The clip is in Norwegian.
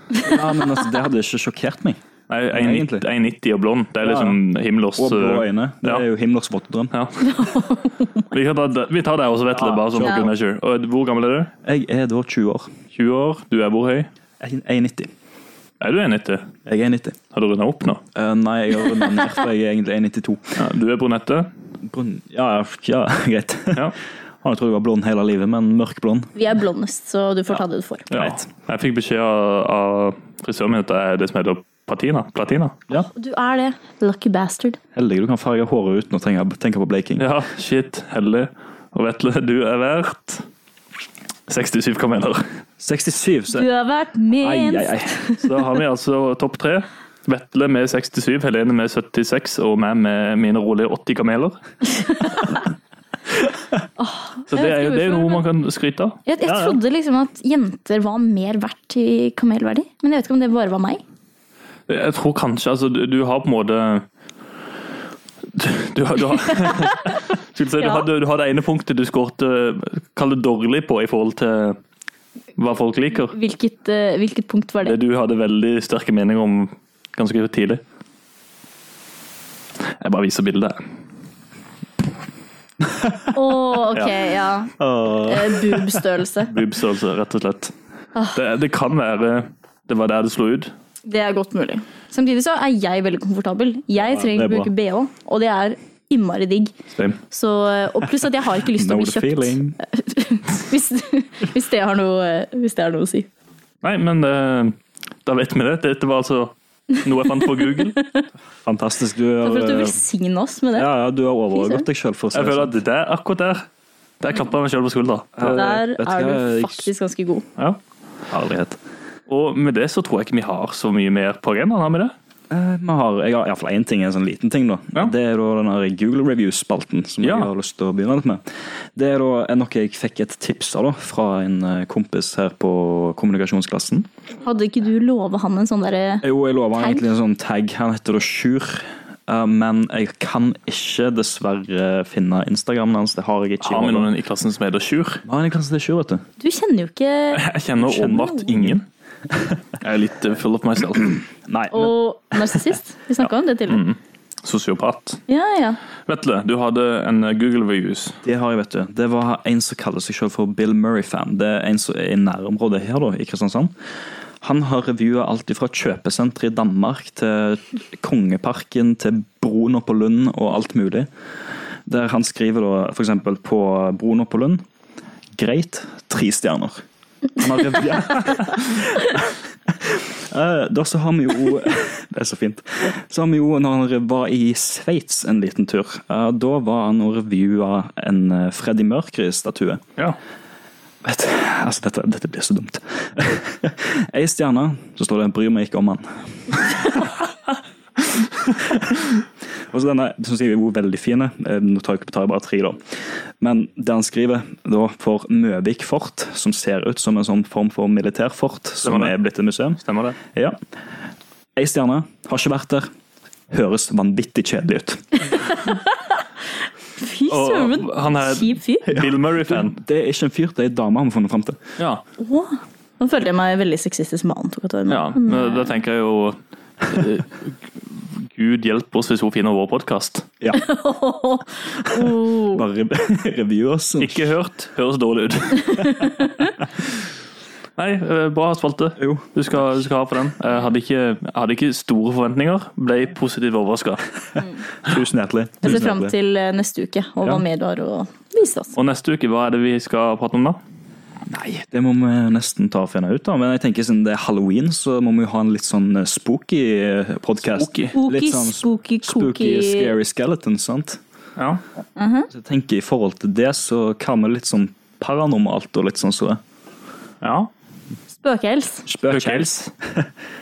ja, men altså, Det hadde ikke sjokkert meg. Nei, 1,90 Egentlig. 1,90 og blond. Det Ja, er ja. liksom Himmlers Og blå eh, øyne. Det ja. er jo Himmlers våtedrøm. Ja. Vi, kan ta, det- vi tar deg også, vet du. Ja, Bare sånn sure. good measure. Og hvor gammel er du? Jeg er da 20 år. 20 år. Du er hvor høy? Jeg er 90. Er du 1,90? Jeg er 90. Har du runda opp nå? Eh, nei, jeg har runda ned, for jeg er egentlig 1,92. Ja, du er brunette. Brun... Ja, ja, ja, greit. Ja. Han trodde jeg var blond hele livet, men mørk blond. Vi er blondest, så du får ta det du får. ja. Greit. Jeg fikk beskjed av, av frisøren min at det er det som heter patina. Platina. Ja, Du er det. Lucky bastard. Heldig du kan farge håret uten å trenge, tenke på bleking. Ja, shit. Heldig. Og Vetle, du er verdt 67 kameler. 67, Du så har vært Ai, ai, minst. ai. Så da har vi altså topp tre. Vetle med 67, Helene med 76 og meg med mine rolige 80 kameler. Så det er jo det er noe man kan skryte av. Jeg, jeg Ja, ja. trodde liksom at jenter var mer verdt i kamelverdi, men jeg vet ikke om det bare var meg. Jeg tror kanskje altså, du, du har på en måte du, du, har- du, har, Skulle si, du, Ja. har, du, har det ene punktet du skårte kall det dårlig på i forhold til hva folk liker. Hvilket, eh, hvilket punkt var Det det? du hadde veldig sterke meninger om ganske tidlig. Jeg bare viser bildet. her. Å, ok, ja. Eh, Boobstørrelse. Boobstørrelse, rett og slett. Det, det kan være det var der det slo ut. Det er godt mulig. Samtidig så er jeg veldig komfortabel. Jeg trenger det er ikke bruke bh, og det er innmari digg. Same. Så, eh, og pluss at jeg har ikke lyst til No å bli kjøpt. feeling. Hvis, hvis, det har noe, eh, hvis det har noe å si. Nei, men eh, da vet vi det. Dette var altså noe jeg fant på Google. Fantastisk. Du Takk har, for at du eh, velsigner oss med det. ja, ja, du har overgått deg sjøl, for å si Jeg det føler sånn. at det er akkurat der. Der klapper jeg meg sjøl på skuldra. Der vet du er hva, du jeg- faktisk ganske god. Ja. Herlighet. Og med det så tror jeg ikke vi har så mye mer på agendaen, har vi det? Eh, Vi har, jeg har iallfall én ting, en sånn liten ting. da. Ja. Det er da den her Google Reviews-spalten som Ja. jeg har lyst til å begynne litt med. Det er da er noe jeg fikk et tips av da, fra en eh, kompis her på kommunikasjonsklassen. Hadde ikke du lova han en sånn derre Jo, jeg lover han Tag? egentlig en sånn tag. Han heter da Sjur. eh, Men jeg kan ikke dessverre finne Instagrammen hans. Det har jeg ikke. i Har vi år, da. noen i klassen som heter Sjur? Hva er det kanskje det er Sjur, vet du? Du kjenner jo ikke Jeg kjenner åpenbart ingen. Jeg er litt eh, full of myself. Nei, men Og narsissist. Vi snakka om det tidligere. Sosiopat. Ja, ja. Vetle, du hadde en eh, Google Reviews. det har jeg, vet du. Det var en som kaller seg selv for Bill Murray-fan. Det er en som er i nærområdet her, da, i Kristiansand. Han har revua alt fra kjøpesenteret i Danmark til Kongeparken til Brona på Lund og alt mulig. Der han skriver da f.eks. på Brona på Lund Greit, tre stjerner. Han har revua Eh, Da så har vi jo Det er så fint. Så har vi jo, når han var i Sveits en liten tur, eh, da var han og revua en eh, Freddie Mercury-statue. Ja. Vet du, altså dette, dette blir så dumt. Ei stjerne, så står det 'bryr meg ikke om han'. Og så Denne synes jeg er jo veldig fin. Eh, Nå tar jeg, tar jeg bare tre, da. Men det han skriver da for Møvik fort, som ser ut som en sånn form for militærfort, som Stemmer det. er blitt et museum Stemmer det? Ja. Ei stjerne, har ikke vært der. Høres vanvittig kjedelig ut. Fy Og- søren, og han er- kjip fyr. Bill Murray-fan. Det er ikke en fyr, det er ei dame han har funnet fram til. Ja. Åh. Nå følte jeg meg veldig sexistisk med antok at det var ja. meg. men Da tenker jeg jo eh, Gud hjelpe oss hvis hun finner vår podkast. Ja, Åh. altså. Bare re- review oss. Ikke hørt. Høres dårlig ut. Nei, eh, bra spalte. Jo. Du skal, du skal ha på den. Eh, hadde, ikke, hadde ikke store forventninger, ble positivt overraska. Tusen hjertelig. Jeg Tusen ser fram hjertelig. til eh, neste uke og Ja. hva mer du har å vise oss. Og neste uke, hva er det vi skal prate om da? Nei, det må vi nesten ta og finne ut av. Men jeg tenker siden det er halloween, så må vi jo ha en litt sånn eh, spooky podkast. Spooky. Spooky, Litt sånn spooky, spooky, kooky. scary skeleton, sant? Ja. Så jeg tenker I forhold til det så kan vi litt sånn paranormalt og litt sånn så det. ja. Spøkels. Spøkels.